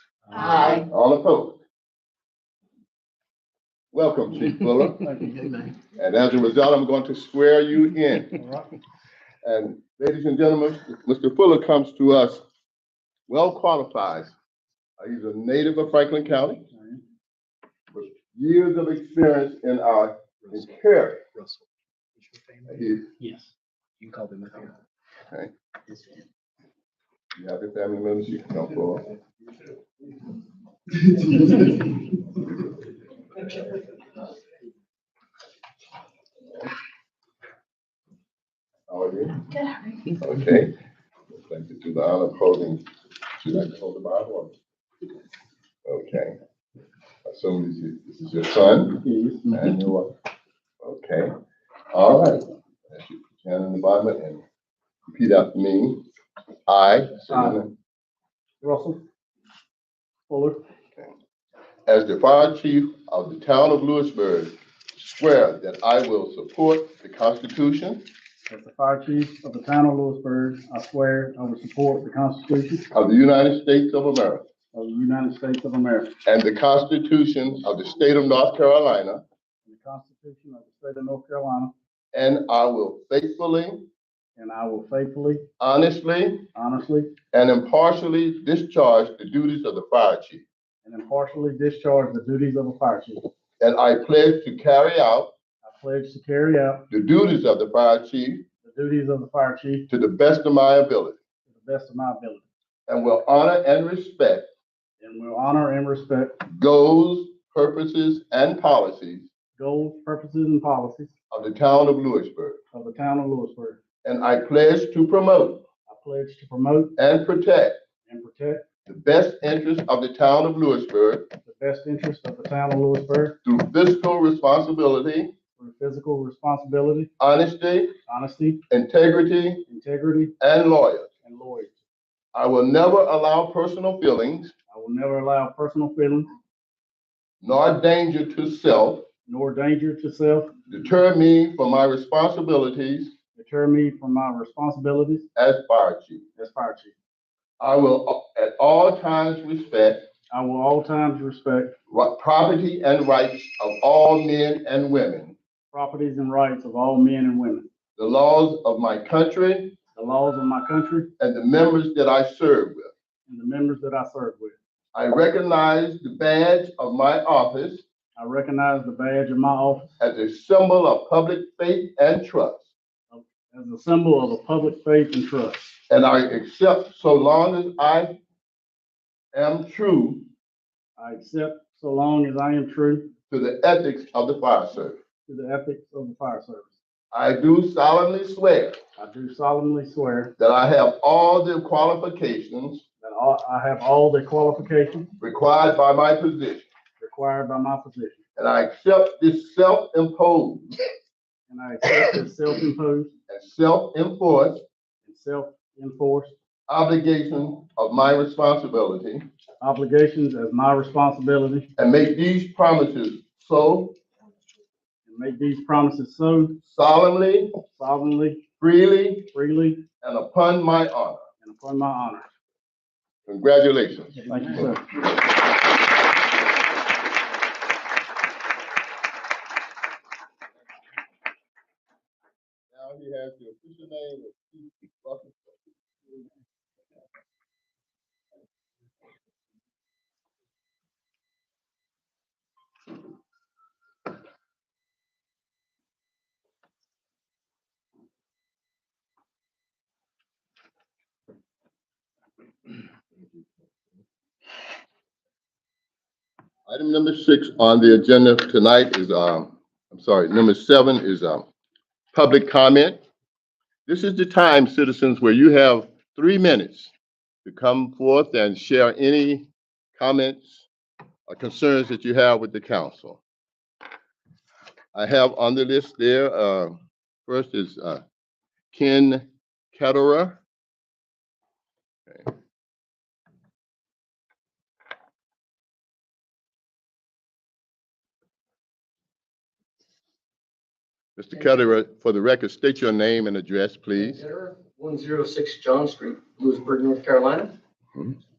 Aye. All opposed? Welcome, Chief Fuller. And as a result, I'm going to swear you in. And ladies and gentlemen, Mr. Fuller comes to us well qualified. Uh, He's a native of Franklin County with years of experience in our in care. Russell. Is your family? He Yes. You called him. up here. Okay. Yes, yes. You have your family members, you can come forward. How are you? Good. Okay. Thank you to the honor of holding, she like to hold the Bible. Okay. So this is, this is your son? And your wife? Okay, all right. As you put your hand in the Bible and repeat after me. I. Aye. Russell. Fuller. As the fire chief of the town of Lewisburg, swear that I will support the Constitution As the fire chief of the town of Lewisburg, I swear I will support the Constitution of the United States of America of the United States of America and the Constitution of the state of North Carolina, and the Constitution of the state of North Carolina, and I will faithfully, and I will faithfully, honestly, honestly, and impartially discharge the duties of the fire chief. and impartially discharge the duties of a fire chief. And I pledge to carry out I pledge to carry out the duties of the fire chief the duties of the fire chief to the best of my ability to the best of my ability, and will honor and respect and will honor and respect goals, purposes, and policies goals, purposes, and policies of the town of Lewisburg. of the town of Lewisburg. And I pledge to promote I pledge to promote and protect and protect the best interests of the town of Lewisburg the best interests of the town of Lewisburg through fiscal responsibility, through physical responsibility, honesty, honesty, integrity, integrity, and loyalty. and loyalty. I will never allow personal feelings I will never allow personal feelings nor danger to self nor danger to self deter me from my responsibilities deter me from my responsibilities as fire chief. as fire chief. I will uh, at all times respect I will all times respect ri- property and rights of all men and women, properties and rights of all men and women, the laws of my country, the laws of my country, and the members that I serve with. and the members that I serve with. I recognize the badge of my office I recognize the badge of my office as a symbol of public faith and trust, as a symbol of a public faith and trust, and I accept so long as I am true I accept so long as I am true to the ethics of the fire service. to the ethics of the fire service. I do solemnly swear I do solemnly swear that I have all the qualifications that all- I have all the qualifications required by my position, required by my position. and I accept this self-imposed And I accept this self-imposed and self-enforced and self-enforced obligation of my responsibility, obligations as my responsibility and make these promises so and make these promises so solemnly, solemnly, freely, freely, and upon my honor. and upon my honor. Congratulations. Thank you, sir. Now he has the official name of Chief Bucket. Item number six on the agenda tonight is, um, I'm sorry, number seven is, um, public comment. This is the time, citizens, where you have three minutes to come forth and share any comments or concerns that you have with the council. I have on the list there, uh, first is, uh, Ken Ketterer. Mr. Ketterer, for the record, state your name and address, please. One zero six John Street, Lewisburg, North Carolina. Mhm.